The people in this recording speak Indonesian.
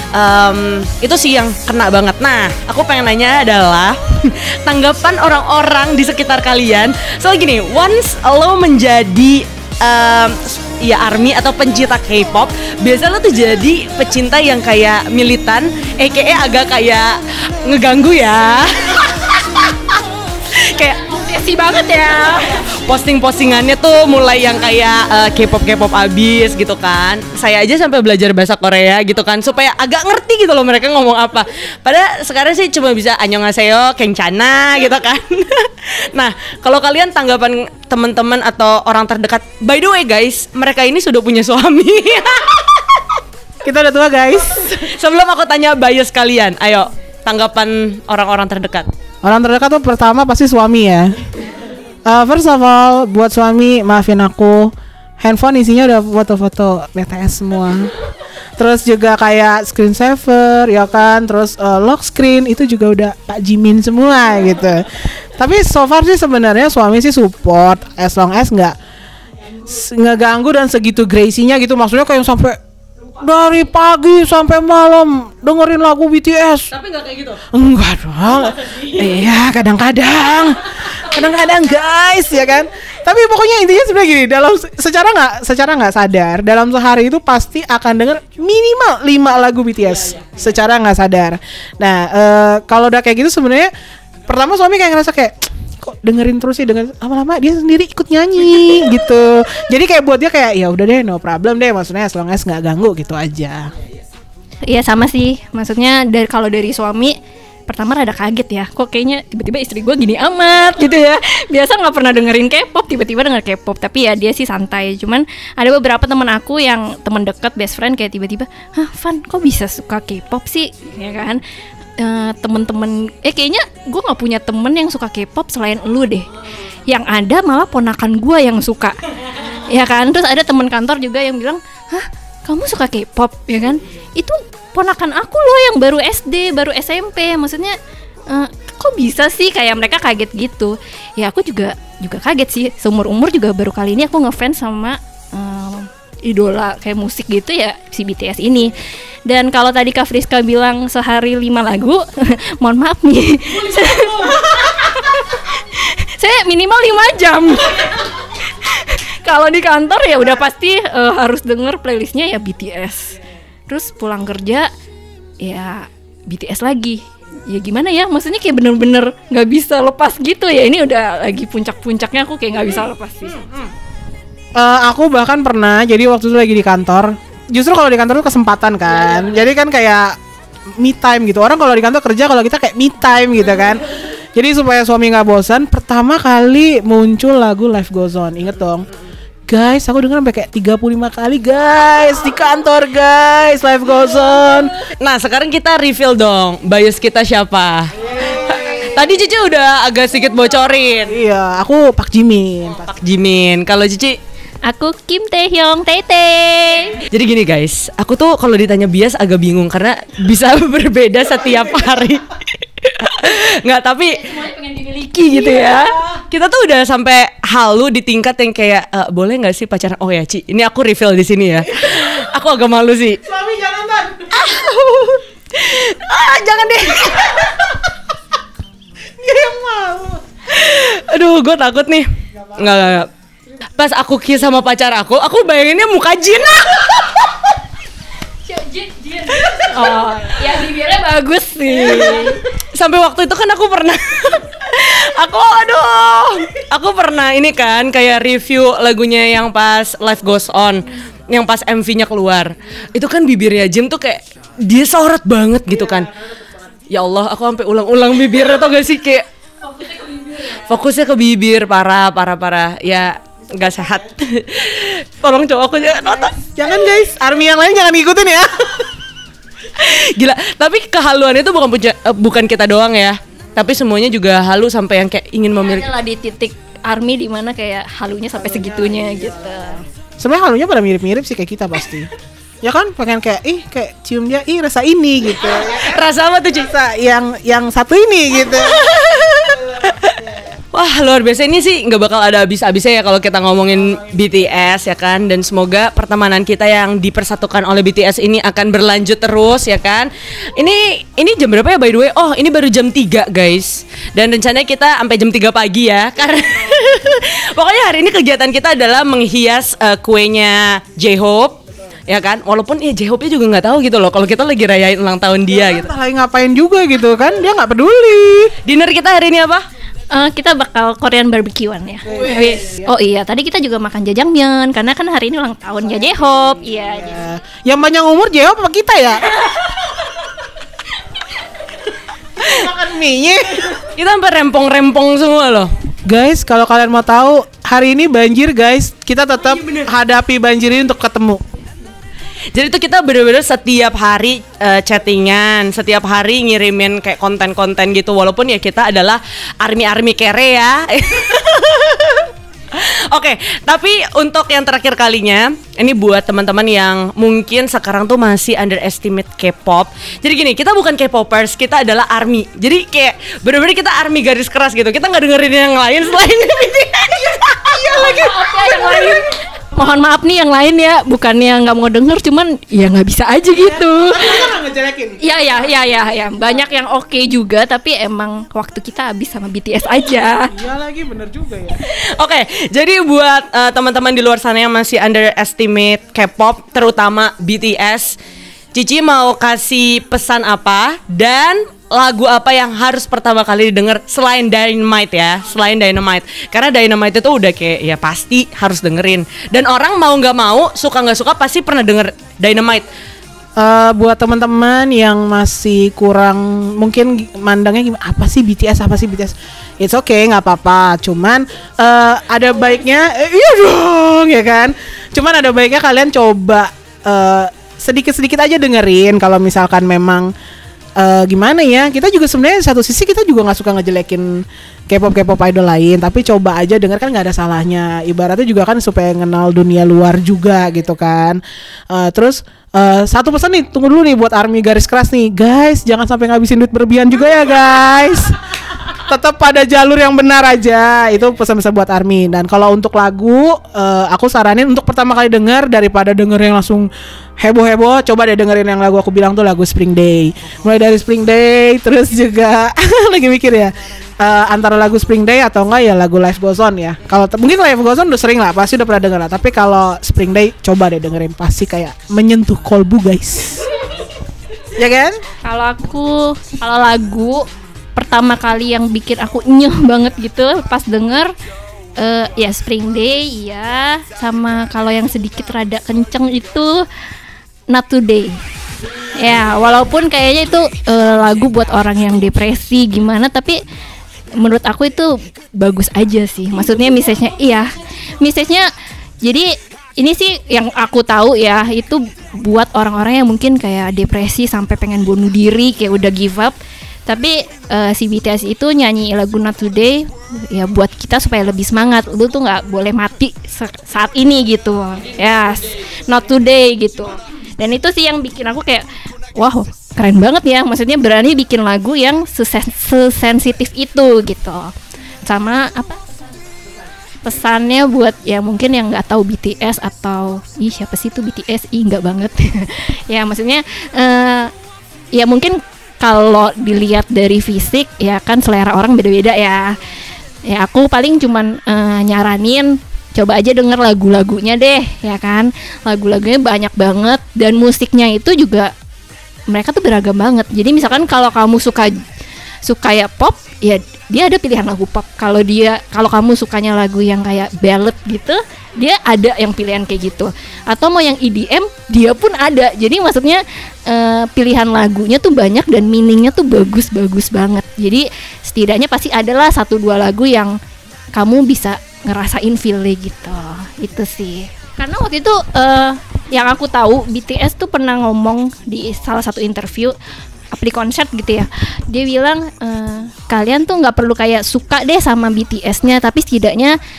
em, itu sih yang kena banget. Nah aku pengen nanya adalah tanggapan orang-orang di sekitar kalian. Soal gini once lo menjadi em, ya army atau pencinta K-pop biasa lo tuh jadi pecinta yang kayak militan aka agak kayak ngeganggu ya. Kayak Obsesi banget ya posting-postingannya tuh mulai yang kayak eh, K-pop K-pop abis gitu kan. Saya aja sampai belajar bahasa Korea gitu kan supaya agak ngerti gitu loh mereka ngomong apa. Padahal sekarang sih cuma bisa annyeonghaseyo, kencana gitu kan. nah, kalau kalian tanggapan teman-teman atau orang terdekat, by the way guys, mereka ini sudah punya suami. Kita udah tua guys. Sebelum aku tanya bias kalian, ayo tanggapan orang-orang terdekat. Orang terdekat tuh pertama pasti suami ya. Uh, first of all, buat suami maafin aku. Handphone isinya udah foto-foto BTS semua. Terus juga kayak screensaver ya kan, terus uh, lock screen itu juga udah Pak Jimin semua gitu. Tapi so far sih sebenarnya suami sih support as long as nggak s- nggak ganggu dan segitu gracie-nya gitu. Maksudnya kayak sampai dari pagi sampai malam dengerin lagu BTS. Tapi nggak kayak gitu. Enggak dong. Iya, kadang-kadang. Kadang-kadang guys, ya kan. Tapi pokoknya intinya sebenarnya gini, dalam secara nggak secara nggak sadar, dalam sehari itu pasti akan denger minimal 5 lagu BTS secara nggak sadar. Nah, eh, kalau udah kayak gitu sebenarnya pertama suami kayak ngerasa kayak kok dengerin terus sih dengan lama-lama dia sendiri ikut nyanyi gitu. Jadi kayak buat dia kayak ya udah deh no problem deh maksudnya as long as nggak ganggu gitu aja. Iya sama sih. Maksudnya dari kalau dari suami pertama rada kaget ya. Kok kayaknya tiba-tiba istri gue gini amat gitu ya. Biasa nggak pernah dengerin K-pop tiba-tiba denger K-pop. Tapi ya dia sih santai. Cuman ada beberapa teman aku yang teman dekat best friend kayak tiba-tiba hah Van kok bisa suka K-pop sih? Ya kan Eh, temen-temen eh kayaknya gue nggak punya temen yang suka K-pop selain lu deh. Yang ada malah ponakan gue yang suka. Ya kan? Terus ada teman kantor juga yang bilang hah kamu suka K-pop? Ya kan? Itu ponakan aku loh yang baru SD baru SMP maksudnya eh, kok bisa sih kayak mereka kaget gitu? Ya aku juga juga kaget sih. Seumur umur juga baru kali ini aku ngefans sama eh, idola kayak musik gitu ya si BTS ini dan kalau tadi Kak Friska bilang sehari lima lagu mohon maaf nih. Saya minimal 5 jam. Kalau di kantor ya udah pasti eh, harus denger playlistnya ya BTS terus pulang kerja ya BTS lagi. Ya gimana ya? Maksudnya kayak bener-bener nggak bisa lepas gitu ya. Ini udah lagi puncak-puncaknya aku kayak nggak bisa lepas sih. Eh, aku bahkan pernah jadi waktu itu lagi di kantor. Justru kalau di kantor tuh kesempatan kan. Jadi kan kayak me time gitu. Orang kalau di kantor kerja kalau kita kayak me time gitu kan. Jadi supaya suami nggak bosan, pertama kali muncul lagu Life Goes On. Ingat dong. Guys, aku denger sampai kayak 35 kali guys di kantor guys, Life Goes On. Nah sekarang kita reveal dong bias kita siapa Tadi Cici udah agak sedikit bocorin Iya, aku Pak Jimin. Pak Jimin Kalau Cici aku Kim Taehyung Tete Jadi gini guys, aku tuh kalau ditanya bias agak bingung karena bisa berbeda setiap hari. Nggak, tapi pengen dimiliki gitu ya kita tuh udah sampai halu di tingkat yang kayak "Eh, boleh nggak sih pacaran? Oh ya Ci, ini aku reveal di sini ya. aku agak malu sih. Suami jangan Tan. Ah, jangan deh. Dia yang malu. Aduh, gue takut nih. Nggak, nggak, nggak. Pas aku kiss sama pacar aku, aku bayanginnya muka Jin. oh. Ya bibirnya bagus sih. Sampai waktu itu kan aku pernah Aku aduh Aku pernah ini kan kayak review lagunya yang pas Life Goes On Yang pas MV-nya keluar. Itu kan bibirnya Jim tuh kayak Dia sorot banget gitu kan. Ya Allah aku sampai ulang-ulang bibirnya tau gak sih kayak Fokusnya ke bibir parah parah parah. Ya nggak sehat Tolong coba aku jangan nonton Jangan guys, army yang lain jangan ngikutin ya. Gila, tapi kehaluan itu bukan punya- eh, bukan kita doang ya. Tapi semuanya juga halu sampai yang kayak ingin memiliki. adalah di titik army di mana kayak halunya sampai segitunya gitu Sebenarnya halunya pada mirip-mirip sih kayak kita pasti. Ya kan pengen kayak ih kayak cium dia ih rasa ini gitu. Rasa apa tuh, Ci? Rasa yang yang satu ini gitu. Wah, luar biasa ini sih nggak bakal ada habis-habisnya ya kalau kita ngomongin BTS ya kan dan semoga pertemanan kita yang dipersatukan oleh BTS ini akan berlanjut terus ya kan. Ini ini jam berapa ya by the way? Oh, ini baru jam 3, guys. Dan rencananya kita sampai jam 3 pagi ya. Karena pokoknya hari ini kegiatan kita adalah menghias eh, kuenya J-Hope ya kan walaupun ya J-Hope-nya juga nggak tahu gitu loh kalau kita lagi rayain ulang tahun dia gitu Entah lagi ngapain juga gitu kan dia nggak peduli. dinner kita hari ini apa Eh, kita bakal Korean barbekyuan ya. Wis. Oh iya, tadi kita juga makan jajangmyeon karena kan hari ini ulang tahunnya J-Hope. Iya. jadi- Ya, yang banyak umur jawab apa kita ya? Makan mie kita sampai rempong-rempong semua loh Guys, kalau kalian mau tahu, hari ini banjir guys. Kita tetap hadapi banjir ini untuk ketemu. Jadi tuh kita bener-bener setiap hari eh, chattingan, setiap hari ngirimin kayak konten-konten gitu walaupun ya kita adalah army-army kere ya. Oke, tapi untuk yang terakhir kalinya, ini buat teman-teman yang mungkin sekarang tuh masih underestimate K-pop. Jadi gini, kita bukan K-popers, kita adalah army. Jadi kayak bener-bener kita army garis keras gitu. Kita nggak dengerin yang lain selain BTS. Iya lagi. lain. Mohon maaf nih yang lain ya, bukannya nggak mau denger, cuman ya nggak bisa aja gitu. ngejelekin. Iya ya ya ya ya banyak yang oke juga tapi emang waktu kita habis sama BTS aja. Iya lagi bener juga ya. Oke, jadi buat eh, teman-teman di luar sana yang masih underestimate K-pop, terutama BTS, Cici mau kasih pesan apa dan lagu apa yang harus pertama kali didengar selain Dynamite ya, selain Dynamite. Karena Dynamite itu udah kayak ya pasti harus dengerin. Dan orang mau nggak mau, suka nggak suka pasti pernah denger Dynamite. Eh, buat teman-teman yang masih kurang mungkin mandangnya gimana apa sih BTS apa sih BTS it's okay nggak apa-apa cuman eh, ada baiknya eh, iya dong ya kan cuman ada baiknya kalian coba eh, sedikit-sedikit aja dengerin kalau misalkan memang eh, gimana ya kita juga sebenarnya satu sisi kita juga nggak suka ngejelekin K-pop K-pop idol lain tapi coba aja denger kan nggak ada salahnya. Ibaratnya juga kan supaya kenal dunia luar juga gitu kan. Eh, terus eh, satu pesan nih tunggu dulu nih buat army garis keras nih. Guys jangan sampai ngabisin duit berlebihan juga ya guys tetap pada jalur yang benar aja itu pesan-pesan buat Army dan kalau untuk lagu eh, aku saranin untuk pertama kali denger daripada denger yang langsung heboh-heboh coba deh dengerin yang lagu aku bilang tuh lagu Spring Day mulai dari Spring Day terus juga lagi mikir ya eh, antara lagu Spring Day atau enggak ya lagu Life Goes On ya. Kalau mungkin Life Goes On udah sering lah, pasti udah pernah denger lah. Tapi kalau Spring Day coba deh dengerin pasti kayak menyentuh kolbu guys. ya kan? Kalau aku kalau lagu pertama kali yang bikin aku nyeh banget gitu pas denger eh, ya Spring Day ya sama kalau yang sedikit rada kenceng itu Not Today. Ya, walaupun kayaknya itu eh, lagu buat orang yang depresi gimana tapi menurut aku itu bagus aja sih. Maksudnya message-nya iya. Message-nya jadi ini sih yang aku tahu ya itu buat orang-orang yang mungkin kayak depresi sampai pengen bunuh diri kayak udah give up. Tapi eh, si BTS itu nyanyi lagu Not Today ya buat kita supaya lebih semangat. Lu tuh nggak boleh mati saat ini gitu. Yes, Not Today gitu. Dan itu sih yang bikin aku kayak wow keren banget ya. Maksudnya berani bikin lagu yang sesen- sesensitif itu gitu. Sama apa? pesannya buat ya mungkin yang nggak tahu BTS atau ih siapa sih itu BTS ih nggak banget ya maksudnya eh ya mungkin kalau dilihat dari fisik ya kan selera orang beda-beda ya. Ya aku paling cuman eh, nyaranin coba aja denger lagu-lagunya deh ya kan. Lagu-lagunya banyak banget dan musiknya itu juga mereka tuh beragam banget. Jadi misalkan kalau kamu suka suka ya pop ya dia ada pilihan lagu pop. Kalau dia kalau kamu sukanya lagu yang kayak ballad gitu dia ada yang pilihan kayak gitu. Atau mau yang EDM dia pun ada. Jadi maksudnya eh, pilihan lagunya tuh banyak dan meaningnya tuh bagus-bagus banget. Jadi setidaknya pasti adalah satu dua lagu yang kamu bisa ngerasain feelnya gitu. Itu sih. Karena waktu itu eh, yang aku tahu BTS tuh pernah ngomong di salah satu interview apli konser gitu ya. Dia bilang eh, kalian tuh nggak perlu kayak suka deh sama BTS-nya tapi setidaknya